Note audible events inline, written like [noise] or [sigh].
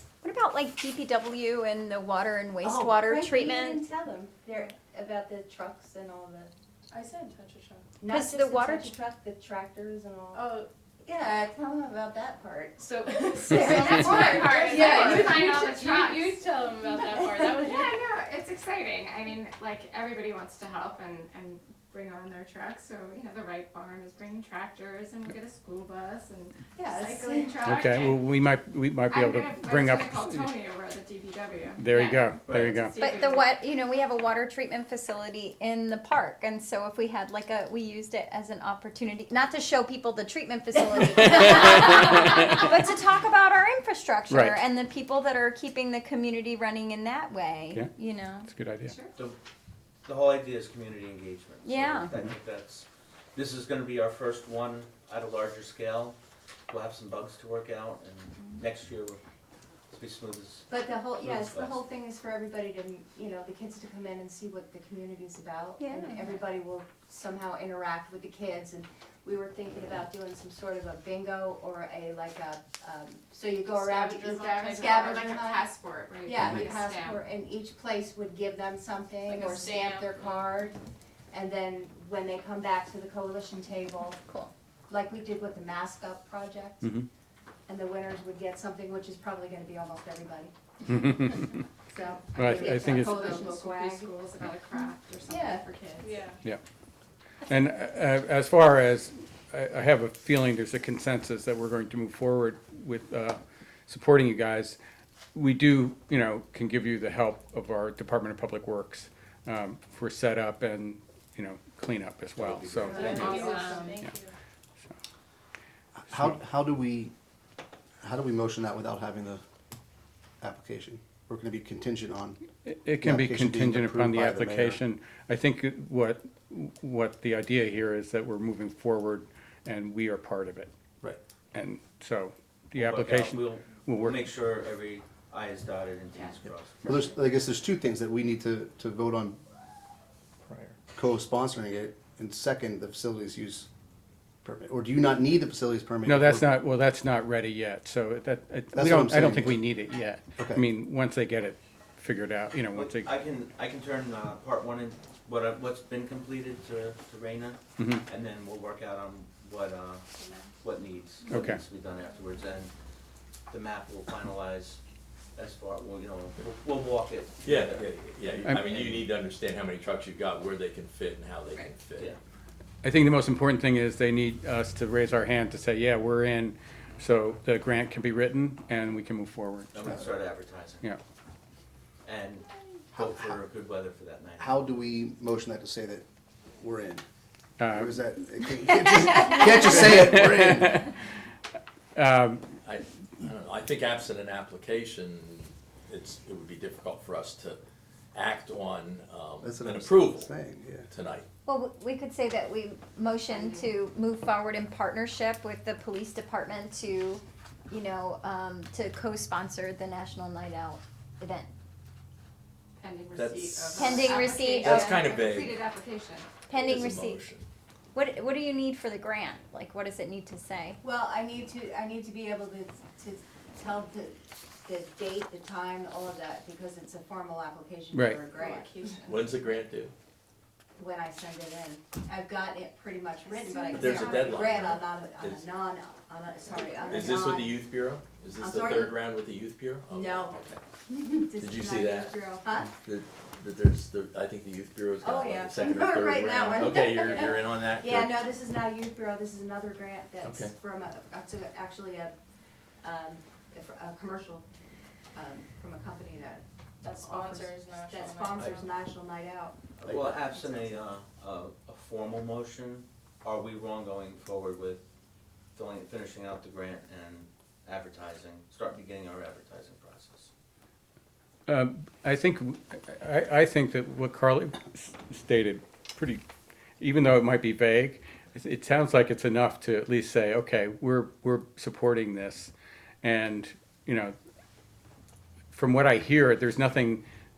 what about like DPW and the water and Oh, wastewater Right, we treatment? didn't tell them, they're, about the trucks and all the, I said touch a truck. not 'Cause just the the water touch truck, the tractors and all. Oh, Yeah, tell them about that part. so. [laughs] That's hard. That's Yeah, hard. you, Find you, all the should- trucks. you, you tell them about that part, [laughs] that was Yeah, no, it's exciting. I mean, like everybody wants to help and, and bring on their trucks. So you know, the Wright Barn is bringing tractors, and we get a school bus and Yes. cycling truck. Okay, well, and we might, we might be I'm able gonna, to bring I'm up, just gonna call Tony over at the DPW. there you Yeah. go, there you go. To see if But we the can- what, you know, we have a water treatment facility in the park, and so if we had like a, we used it as an opportunity, not to show people the treatment facility. But to talk about our infrastructure Right. and the people that are keeping the community running in that Yeah. way, you know? That's a good idea. Sure. The, the whole idea is community engagement. So Yeah. I think that's, this is gonna be our first one at a larger scale. We'll have some bugs to work out and next year we'll, it'll be smooth as, But the whole, yes, the Yes. whole thing is for everybody to, you know, the kids to come in and see what the community's about. And Yeah. everybody will somehow interact with the kids, and we were thinking about doing some sort of a bingo or a, like a, um, so you go around. scavenger each- hunt, or scavenger like a hunt. passport, right? Yeah, Like the a stamp. passport, and each place would give them something Like a or stamp stamp. their card. And then when they come back to the coalition table. Cool. Like we did with the mask up project. Mhm. And the winners would get something, which is probably gonna be almost everybody, [laughs] so. Well, I- I think it's- Or Coalition local swag. preschools about a craft or Yeah. something for kids. Yeah. And uh, as far as, I, I have a feeling there's a consensus that we're going to move forward with, uh, supporting you guys. We do, you know, can give you the help of our Department of Public Works, um, for setup and, you know, cleanup as well, so. Thank you. Awesome. Thank you. How, how do we, how do we motion that without having the application? We're gonna be contingent on, It- It can be application being contingent upon approved the by the mayor. application. I think it- what, what the idea here is that we're moving forward and we are part of it. right, And so the We'll work out. application We'll- will we'll work. make sure every I is dotted and T is crossed. well, there's, I guess there's two things that we need to, to vote on co-sponsoring it, and second, the facilities use permit, or do you not need the facilities permit? No, that's before- not, well, that's not ready yet, so that, it- That's we what don't, I'm I don't saying. think we need it yet. I Okay. mean, once they get it figured out, you know, once they, I can, I can turn, uh, part one and what, I- what's been completed to, to Raina. Mhm. And then we'll work out on what, uh, what needs. what Okay. Needs to be done afterwards, and the map will finalize as far, well, you know, we'll, we'll walk it. Yeah, together. yeah, yeah, yeah. I'm- I mean, you need to understand how many trucks you've got, where they can fit and how they can Yeah. fit. I think the most important thing is they need us to raise our hand to say, yeah, we're in, so the grant can be written and we can move forward. I'm gonna start advertising. Yeah. Uh, And How- hope how- for good weather for that night. How do we motion that to say that we're in? Uh, Or is that, you can't just- you can't just say it, we're [laughs] in. um, I, I don't know, I think absent an application, it's, it would be difficult for us to act on, um, That's what an I'm approval saying, yeah. tonight. Well, w- we could say that we motion to move forward in partnership with the police department to, you know, um, to co-sponsor the National Night Out event. Pending That's- receipt of. Pending receipt That's of- kind of vague. Completed application. Pending As a receipt. motion. What, what do you need for the grant? Like, what does it need to say? Well, I need to, I need to be able to, to tell the, the date, the time, all of that, because it's a formal application for Right. a grant, When's the grant due? when I send it in. I've got it pretty much written, but I But there's a can't have a deadline, grant on, on a, on Is- a non, on a, sorry, on a non. Is this with the youth bureau? Is I'm this the sorry? third round with the youth bureau? Oh, No. okay. [laughs] This Did is you not see that? zero. Huh? That, that there's, the I think the youth bureau's Oh, got like yeah. the second or third [laughs] round. Right, that one. Okay, you're, you're in on [laughs] that? Yeah, Good. no, this is not a youth bureau, this is another grant that's Okay. from a, that's a- actually a, um, a, fr- a commercial, um, from a company that. That offers- sponsors National That Night sponsors Out. National Night Out. Well, absent a, uh, a, a formal motion, are we wrong going forward with filling, finishing out the grant and advertising, start beginning our advertising process? Um, I think, I, I think that what Carly s- stated, pretty, even though it might be vague, it- it sounds like it's enough to at least say, okay, we're, we're supporting this. And, you know, from what I hear, there's nothing,